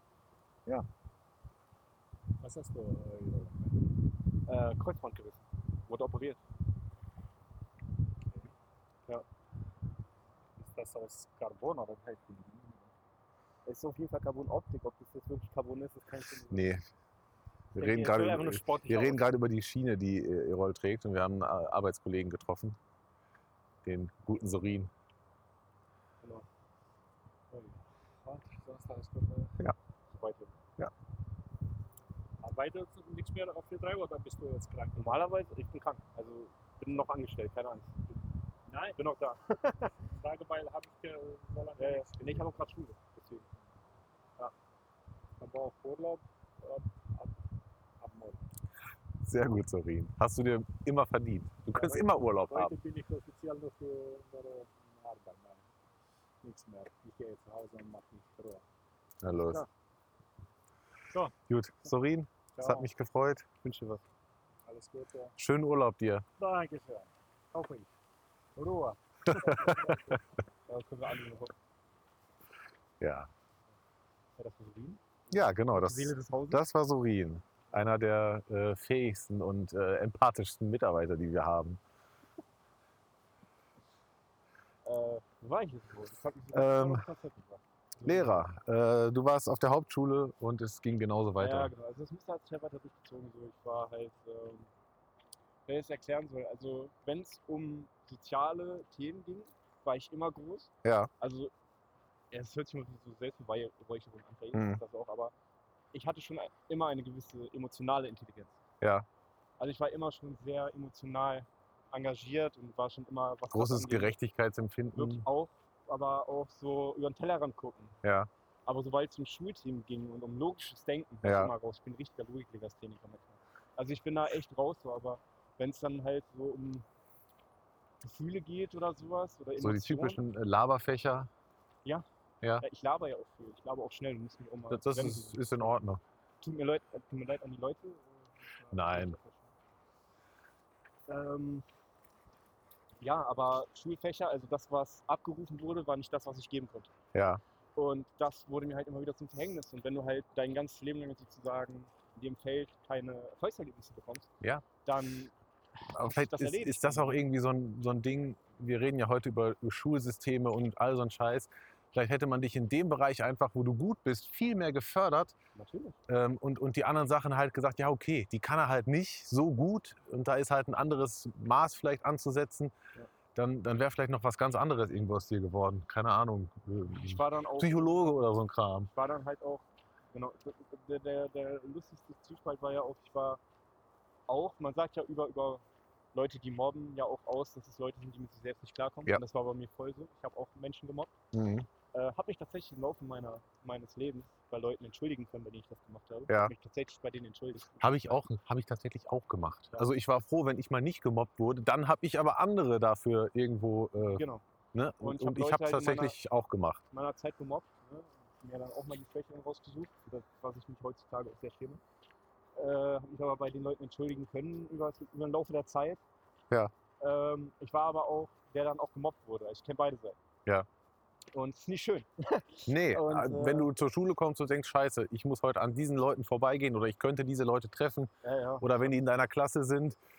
ist auf jeden Fall Carbon-Optik. Ob das jetzt wirklich Carbon ist, das kann ich nicht Nee. Wir Ich reden denke, es soll einfach gerade nur sportlich wir aussehen. reden gerade über die Schiene, die äh, Erol trägt und wir haben einen Ar- Arbeitskollegen getroffen, den guten Sorin. Genau. Soweit wir Arbeitet nichts mehr auf die 3 Uhr, dann bist du jetzt krank. Normalerweise, ich bin krank. Also bin noch angestellt, keine Angst. Nein, Bin noch da. Fragebeil habe ich ja so lange. Ja, ja. nicht. Nee, ich habe auch gerade Schule. Deswegen. Aber auch Urlaub ab, ab, ab morgen. Sehr gut, Sorin. Hast du dir immer verdient. Du kannst heute- immer Urlaub Heute haben. bin ich offiziell noch für für Arbeit. Nein, nichts mehr. Ich gehe jetzt nach Hause und mache mich Ruhe. Na los. Ja. So. Gut, Sorin, es hat Ciao. mich gefreut. Ich wünsche was. Alles Gute. Schönen Urlaub dir. Dankeschön. Auf euch. Ruhe. Da können wir alle noch hoffen. Ja, Ja, das ist Wien. ja genau. Das, Seele des Hauses. das war Sorin. Einer der äh, fähigsten und äh, empathischsten Mitarbeiter, die wir haben. Äh, wo war ich jetzt wohl? Das hat mich Ähm, total verwirrt gemacht. Lehrer, äh, du warst auf der Hauptschule und es ging genauso Ja, weiter. genau. Also das Muster hat sich halt weiter durchgezogen. So. Ich war halt, ähm, wer es erklären soll, also wenn es um soziale Themen ging, war ich immer groß. Ja. Also ja, es hört sich immer so Selbstbeweihräucherung an, vielleicht Mhm. ist das auch, aber ich hatte schon ein- immer eine gewisse emotionale Intelligenz. Ja. Also ich war immer schon sehr emotional engagiert und war schon immer was das Großes angeht, Wirklich Gerechtigkeitsempfinden. auch, aber auch so über den Tellerrand gucken. Mhm. Ja. Aber sobald es um Schulthemen ging und um logisches Denken, bin Ja. ich immer raus. Ich bin ein richtiger Logiklegastheniker manchmal. Also ich bin da echt raus, so, aber wenn es dann halt so um Gefühle geht oder sowas, oder So die Emotionen- typischen äh, Laberfächer. Ja, ich laber ja auch viel. Ich laber auch schnell. Du musst mich auch mal Das, das bremsen. ist, ist in Ordnung. Tut mir, leid, äh, tut mir leid an die Leute. äh, Nein. Ähm, ja, aber Schulfächer, also das, was abgerufen wurde, war nicht das, was ich geben konnte. Ja. Und das wurde mir halt immer wieder zum Verhängnis. Und wenn du halt dein ganzes Leben lang sozusagen in dem Feld keine Erfolgserlebnisse bekommst, Ja. dann Aber vielleicht das ist, erledigt ist das dann. auch irgendwie so ein, so ein Ding. Wir reden ja heute über Schulsysteme und all so ein Scheiß. Vielleicht hätte man dich in dem Bereich einfach, wo du gut bist, viel mehr gefördert natürlich. ähm, und, und die anderen Sachen halt gesagt, ja, okay, die kann er halt nicht so gut und da ist halt ein anderes Maß vielleicht anzusetzen. Ja. Dann, dann wäre vielleicht noch was ganz anderes irgendwo aus dir geworden. Keine Ahnung. äh, Ich war dann auch, Psychologe oder so ein Kram. ich war dann halt auch, genau, der, der, der lustigste Zwiespalt war ja auch, ich war auch, man sagt ja über, über Leute, die mobben, ja auch aus, dass es Leute sind, die mit sich selbst nicht klarkommen. Ja. Und das war bei mir voll so. Ich habe auch Menschen gemobbt. äh, habe mich tatsächlich im Laufe meiner, meines Lebens bei Leuten entschuldigen können, wenn ich das gemacht habe. Ja. Hab mich tatsächlich bei denen entschuldigt. Habe ich auch, habe ich tatsächlich auch gemacht. Ja. Also ich war froh, wenn ich mal nicht gemobbt wurde. Dann habe ich aber andere dafür irgendwo. Äh, Genau. ne? Und, Und ich hab und ich Leute habe halt in meiner- tatsächlich auch gemacht. In meiner Zeit gemobbt. Ne? Mir dann auch mal die Schwächen rausgesucht, für das, was ich mich heutzutage auch sehr schäme. Äh, habe mich aber bei den Leuten entschuldigen können über, das- über den Laufe der Zeit. Ja. Ähm, ich war aber auch, der dann auch gemobbt wurde. Also Ich kenne beide Seiten. Ja. Und es ist nicht schön. Nee, Und, äh, wenn äh, du zur Schule kommst und denkst, scheiße, ich muss heute an diesen Leuten vorbeigehen oder ich könnte diese Leute treffen Ja, ja. oder wenn die in deiner Klasse sind.